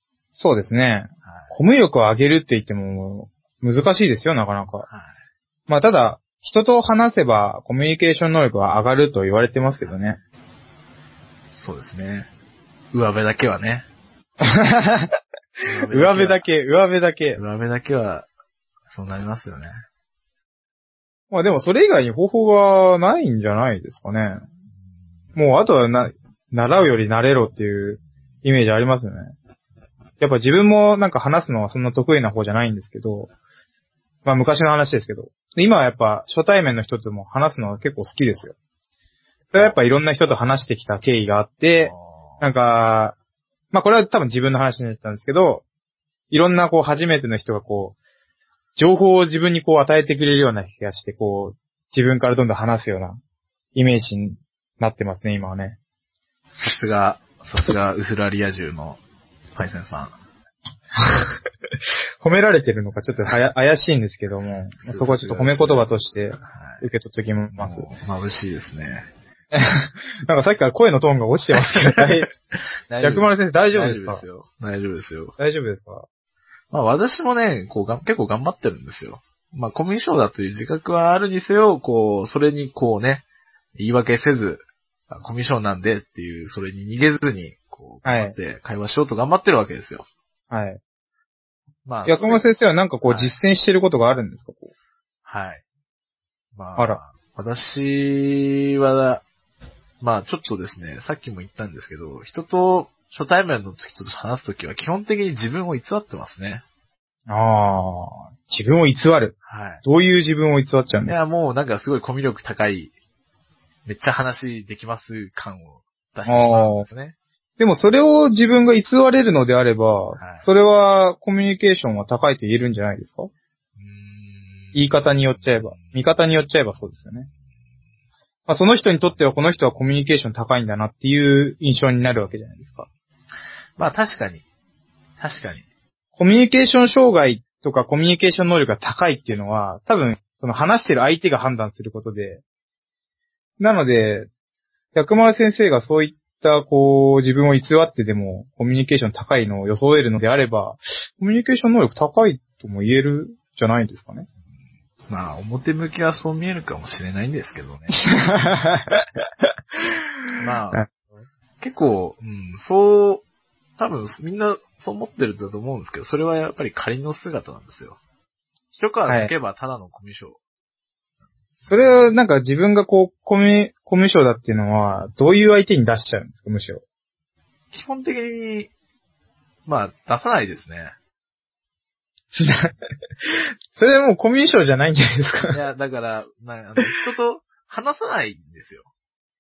そうですね。はコミュ力を上げるって言っても、難しいですよ、なかなか。い。はい。まあ、ただ、人と話せば、コミュニケーション能力は上がると言われてますけどね。そうですね。上辺だけはね。上辺だけけ、上辺だけは。。上辺だけは、そうなりますよね。まあ、でもそれ以外に方法はないんじゃないですかね。もう、あとはな、習うより慣れろっていうイメージありますよね。やっぱ自分もなんか話すのはそんな得意な方じゃないんですけど、まあ昔の話ですけど、で今はやっぱ初対面の人とも話すのは結構好きですよ。それはやっぱいろんな人と話してきた経緯があって、あーなんか、まあこれは多分自分の話になってたんですけど、いろんなこう初めての人がこう、情報を自分にこう与えてくれるような気がして、こう、自分からどんどん話すようなイメージになってますね、今はね。さすが、さすが、ウスラリア州のパイセンさん。褒められてるのかちょっとはや怪しいんですけども、まあそこはちょっと褒め言葉としはてい。受け取っときます。もう眩しいですね。なんかさっきから声のトーンが落ちてますけど 大、 薬丸先生大丈夫で大す丈夫かですよ。大丈夫ですよ。大丈夫ですかまあ私もね、こうが、結構頑張ってるんですよ。まあコミュ障だという自覚はあるにせよ、こう、それにこうね、言い訳せず、あコミュ障なんでっていう、それに逃げずに、こう、はい頑張って会話しようと頑張ってるわけですよ。はい。まあ、薬丸先生はなんかこうはい実践してることがあるんですかこうはい。まあ、あら。私は、まあちょっとですね、さっきも言ったんですけど、人と初対面の時と話す時は基本的に自分を偽ってますね。ああ、自分を偽る。はい。どういう自分を偽っちゃうんいですかや、もうなんかすごいコミュ力高い、めっちゃ話できます感を出してしまうんですね。でもそれを自分が偽れるのであれば、いそれはコミュニケーションは高いと言えるんじゃないですかうーん言い方によっちゃえば。見方によっちゃえばそうですよね。まあ、その人にとってはこの人はコミュニケーション高いんだなっていう印象になるわけじゃないですか。まあ確かに。確かに。コミュニケーション障害とかコミュニケーション能力が高いっていうのは、多分、その話してる相手が判断することで、なので、薬丸先生がそういった、こう、自分を偽ってでも、コミュニケーション高いのを装えるのであれば、コミュニケーション能力高いとも言えるじゃないですかね。まあ表向きはそう見えるかもしれないんですけどね。まあ、結構、うん、そう、多分みんなそう思ってるんだと思うんですけど、それはやっぱり仮の姿なんですよ。一皮抜けばただのコミュ障。それは、なんか自分がこう、コミ、コミュ障だっていうのは、どういう相手に出しちゃうんですか、むしろ。基本的に、まあ出さないですね。それはもうコミュ障じゃないんじゃないで すいか。や、だから、なあの人と話さないんですよ。